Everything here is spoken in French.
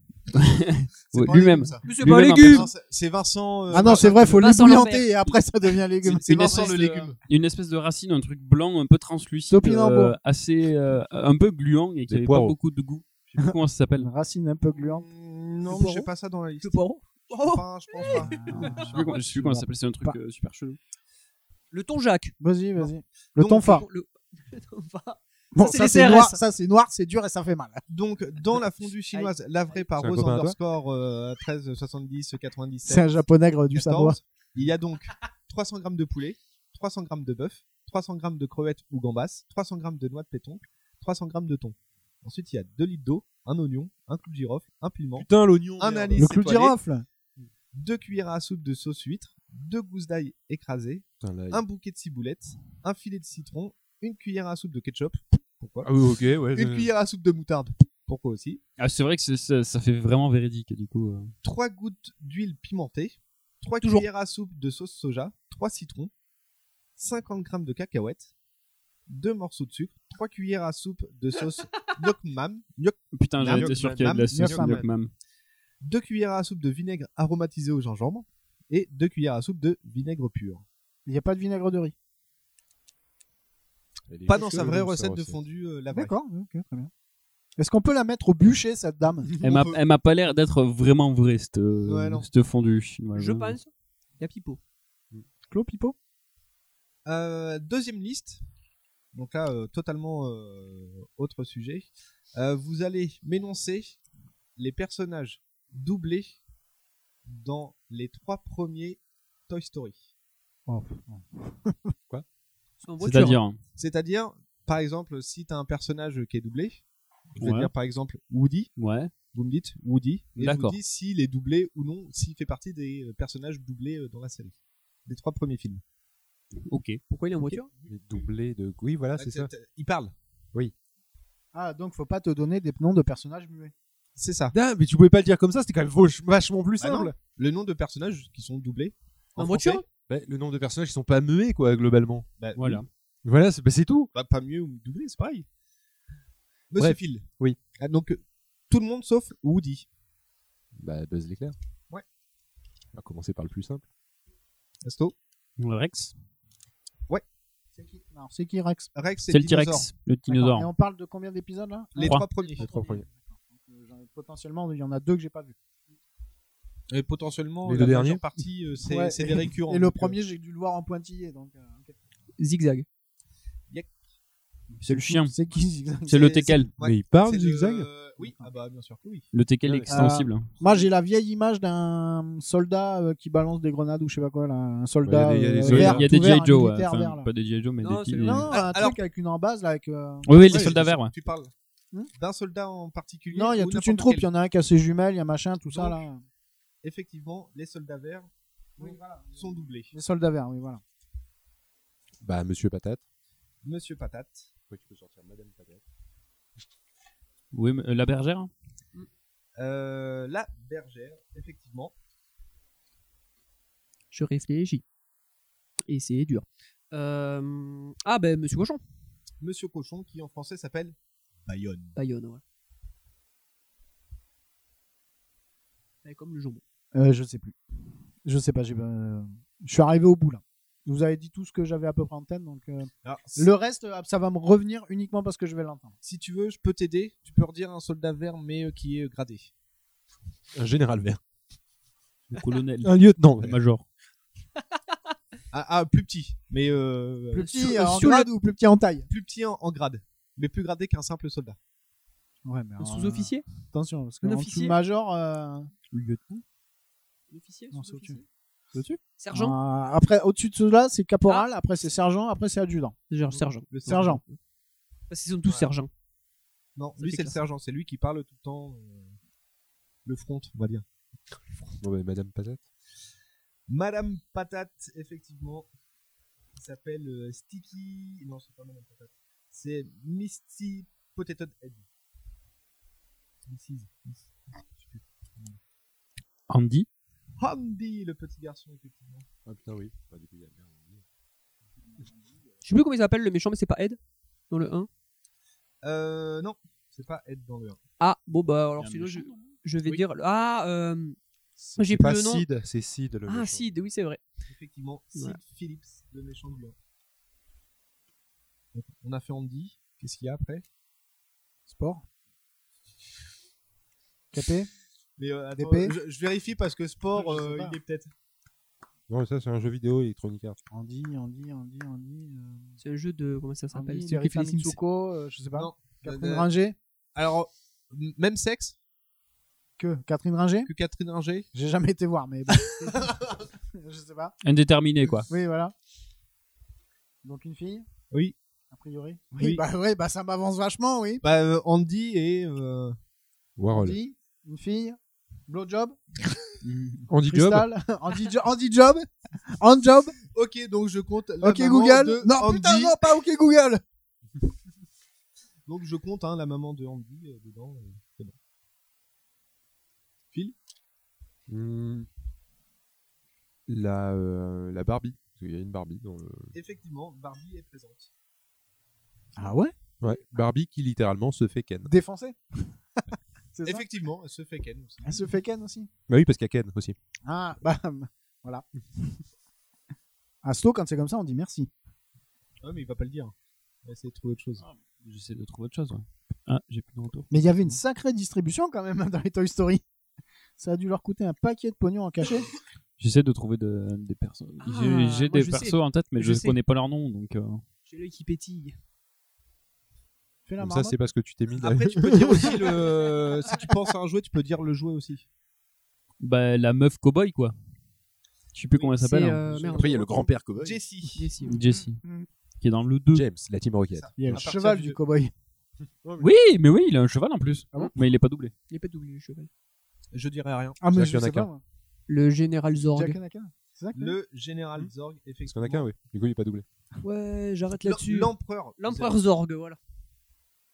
Ouais, pas un Lui-même. légume, ça. Mais c'est pas un Lui-même, en légume Non, c'est- C'est Vincent. euh, Ah non, c'est vrai, faut Vincent l'ébouillanter Lambert. et après ça devient légume. C'est une Vincent le espèce de- légume. Une espèce de racine, un truc blanc, un peu translucide, Topinambour. euh, assez, euh, un peu gluant et qui Des avait pas poireaux. beaucoup de goût. Je sais plus comment ça s'appelle. Une racine un peu gluante. Non, Le poireau j'ai pas ça dans la liste. Le poireau Oh, Enfin, je pense pas. Ah, Je sais plus comment- je sais plus comment ça s'appelle, c'est un truc euh, super chelou. Le ton Jacques. Vas-y, vas-y. Le ton phare. Le, le ton phare. Bon, Ça, c'est ça, les c'est CRS. noir, ça, c'est noir, c'est dur et ça fait mal. Donc, dans la fondue chinoise lavrée par C'est un Rose copain à toi underscore euh, 13 70 97. C'est un japonègre du 14. Savoie. Il y a donc 300 grammes de poulet, 300 grammes de bœuf, 300 grammes de crevettes ou gambas, 300 grammes de noix de pétoncle, 300 grammes de thon. Ensuite, il y a 2 litres d'eau, un oignon, un clou de girofle, un piment, Putain, l'oignon, un merde. anis Le clou de étoilé, girofle. deux cuillères à soupe de sauce huître, deux gousses d'ail écrasées, Putain, l'ail. un bouquet de ciboulette, un filet de citron, une cuillère à soupe de ketchup. Pourquoi Ah oui, ok, ouais, Une je- cuillère à soupe de moutarde. Pourquoi aussi Ah, c'est vrai que c'est- ça, ça fait vraiment véridique du coup. euh. 3 gouttes d'huile pimentée, 3 cuillères à soupe de sauce soja, 3 citrons, 50 grammes de cacahuètes, 2 morceaux de sucre, 3 cuillères à soupe de sauce nyokmam. Putain, j'en étais sûr qu'il y avait de la sauce nyokmam. 2 cuillères à soupe de vinaigre aromatisé au gingembre et 2 cuillères à soupe de vinaigre pur. Il n'y a pas de vinaigre de riz. Elle est Pas dans chelou, sa vraie sa recette de recette. fondue euh, la vraie. D'accord, ok, très bien. Est-ce qu'on peut la mettre au bûcher, cette dame Elle m'a, elle m'a pas l'air d'être vraiment vraie cette, Ouais, non. cette fondue chinoise. Je pense. Il y a Pipo. Clos Pipo Euh, deuxième liste, donc là euh, totalement euh, autre sujet. Euh, vous allez m'énoncer les personnages doublés dans les trois premiers Toy Story. Quoi C'est en voiture, C'est-à-dire hein. C'est-à-dire, par exemple, si t'as un personnage qui est doublé, je vais Ouais. dire par exemple Woody. Ouais. Vous me dites Woody et je vous D'accord. dis s'il est doublé ou non, s'il fait partie des euh, personnages doublés euh, dans la série, des trois premiers films. Ok. Pourquoi il est en voiture Il est doublé de. Oui, voilà, Bah, c'est t'es- ça. t'es- Il parle. Oui. Ah, donc faut pas te donner des noms de personnages muets. C'est ça. Putain, mais tu pouvais pas le dire comme ça, c'était quand même vach- vachement plus Bah non, simple. le nom de personnages qui sont doublés. En français. Bah, Le nombre de personnages qui sont pas muets, quoi, globalement. Bah, voilà. oui. Voilà, c'est bah, c'est tout. Bah, pas mieux ou doublé, c'est pareil. Monsieur Bref. Phil. Oui. Ah, donc, euh, tout le monde sauf Woody. Bah, Buzz l'éclair. Ouais. On va commencer par le plus simple. Asto. Rex. Ouais. C'est qui Non, c'est qui Rex Rex, c'est C'est le le T-Rex, dinosaure. le dinosaure. D'accord. Et on parle de combien d'épisodes là Les Trois. trois premiers. Les trois premiers. Euh, j'en ai- Potentiellement, il y en a deux que j'ai pas vu. Et potentiellement, Les la deux majeure derniers partie, euh, c'est Ouais, c'est des récurrents. Et le donc, euh, premier, j'ai dû le voir en pointillé. Donc, euh, ok. Zigzag. C'est le chien. C'est qui Zigzag C'est le teckel. ouais, Mais il parle, euh, c'est le- Zigzag Oui, ah bah, bien sûr que oui. Le teckel est extensible. Euh, moi, j'ai la vieille image d'un soldat euh, qui balance des grenades ou je sais pas quoi, là, un soldat. Ouais, il y a des- euh, il y a des- vert, il y a des tout vert, G.I. Joe, un ouais. militaire Enfin, vert, là. pas des G.I. Joe, mais non, des petits- c'est- non, un Alors- truc avec une en base là, avec. euh, Oui, oui, les Ouais, soldats je- verts, ouais. Tu parles d'un soldat en particulier. Non, il y a ou toute une n'importe troupe. quel. Il y en a un qui a ses jumelles, il y a machin, tout ça Donc, là. Effectivement, les soldats verts sont doublés. Les soldats verts, oui, voilà. Bah, Monsieur Patate. Monsieur Patate. tu peux sortir Madame Patate. Oui, mais, euh, la bergère. Euh, la bergère, effectivement. Je réfléchis. Et c'est dur. Euh, Ah, ben, Monsieur Cochon. Monsieur Cochon, qui en français s'appelle Bayonne. Bayonne, ouais. Ouais, Ben, Comme le jambon. Euh, je sais plus. Je sais pas. J'ai. euh, Je suis arrivé au bout là. Vous avez dit tout ce que j'avais à peu près en tête, donc euh, Alors, le reste, euh, ça va me revenir uniquement parce que je vais l'entendre. Si tu veux, je peux t'aider. Tu peux redire un soldat vert, mais euh, qui est euh, gradé. Un général vert. Le colonel. Un lieutenant. Le major. Ah, ah, plus petit, mais euh, Plus petit sur- euh, en sur grade le- ou plus petit en taille plus petit en, en grade, mais plus gradé qu'un simple soldat. Ouais, mais alors, sous-officier euh, Attention, parce que Un en officier dessous major. euh, L'officier Non, c'est au-dessus. C'est au-dessus Sergent Ah. Euh, Après, au-dessus de cela, c'est caporal, après c'est sergent, après c'est adjudant. Genre sergent. Le Sergent. Parce qu'ils sont tous sergents. Non, Ça lui fait c'est le classe. sergent, c'est lui qui parle tout le temps. euh, le front, on va dire. Bon, bah, Madame Patate. Madame Patate, effectivement, qui s'appelle euh, Sticky. Non, c'est pas Madame Patate. C'est Misty Potato Head. Mrs. Miss- je sais plus. Andy. Hamdi, le petit garçon, effectivement. Ah putain, oui. Bah, du coup, il y a bien. Je sais plus comment il s'appelle le méchant, mais c'est pas Ed Dans le 1 Euh, non, c'est pas Ed dans le 1. Ah, bon, bah Il y alors a un sinon je, méchant, je vais Oui. dire. Ah, euh, j'ai C'est plus pas le nom. Sid, c'est Sid le Ah, méchant. Sid, oui, c'est vrai. Effectivement, Sid Voilà. Phillips, le méchant du 1. Donc, On a fait Andy. Qu'est-ce qu'il y a après Sport. Capé Mais euh, attends, D'épée je, je vérifie parce que sport, Je sais euh, pas. il est peut-être. Non, mais ça, c'est un jeu vidéo Electronic Arts. Andy, Andy, Andy, Andy. euh, C'est un jeu de. Comment ça s'appelle Andy, Celui qui Erika fait les Sims. Mitsuko, euh, je sais pas. Catherine Euh, Ringer Alors, m- même sexe Que Catherine Ringer Que Catherine Ringer J'ai jamais été voir, mais bon. je sais pas. Indéterminé, quoi. Oui, voilà. Donc une fille Oui. A priori Oui. bah ouais, bah ça m'avance vachement, oui. Bah, euh, Andy et. euh, Warhol. Andy, une fille, blowjob, Andy Job. cristal, Andy, jo- Andy job, on job, Ok, donc je compte. la ok maman Google. de Non, Andy. putain, non, pas ok Google. Donc je compte hein, la maman de Andy euh, dedans. euh, c'est bon. Hmm. La, euh, la Barbie. Parce qu'il y a une Barbie dans le. Effectivement, Barbie est présente. Ah ouais Ouais, Barbie qui littéralement se fait ken. Défoncé. C'est ça Effectivement, elle se fait ken aussi. Elle se fait ken aussi. Bah oui, parce qu'il y a ken aussi. Ah, bah voilà. Asto, quand c'est comme ça, on dit merci. Ouais, Ah, mais il va pas le dire. On va essayer de trouver autre chose. J'essaie de trouver autre chose. ouais. Ah, j'ai plus de retour. Mais il y avait une sacrée distribution quand même dans les Toy Story. Ça a dû leur coûter un paquet de pognon en cachet. J'essaie de trouver de- des persos. J'ai- j'ai moi, des je persos sais. en tête, mais Je je, sais. connais pas leur nom. Donc, euh, J'ai l'œil qui pétille. Fais Comme ça, c'est parce que tu t'es mis de la- Après, tu peux dire aussi le. si tu penses à un jouet, tu peux dire le jouet aussi. bah, la meuf cowboy, quoi. Je sais plus comment elle c'est, s'appelle. euh, hein. merde. Après, il y a le grand-père cowboy. Jessie. Jessie. Jessie. Qui est dans le 2. James, la Team Rocket. Il y a le partir cheval du du deux. cowboy. Oui, mais oui, il a un cheval en plus. Ah bon mais il est pas doublé. Il n'y a pas doublé le cheval. Je dirais rien. Ah, mais Jack je sais Yanaka. pas. moi. Le général Zorg. Jack Anaka. C'est ça que Le Hmm. général Zorg, Parce qu'il y en a effectivement. qu'un, oui. Du coup, il est pas doublé. Ouais, j'arrête L'em- là-dessus. L'empereur. L'empereur Zorg, voilà.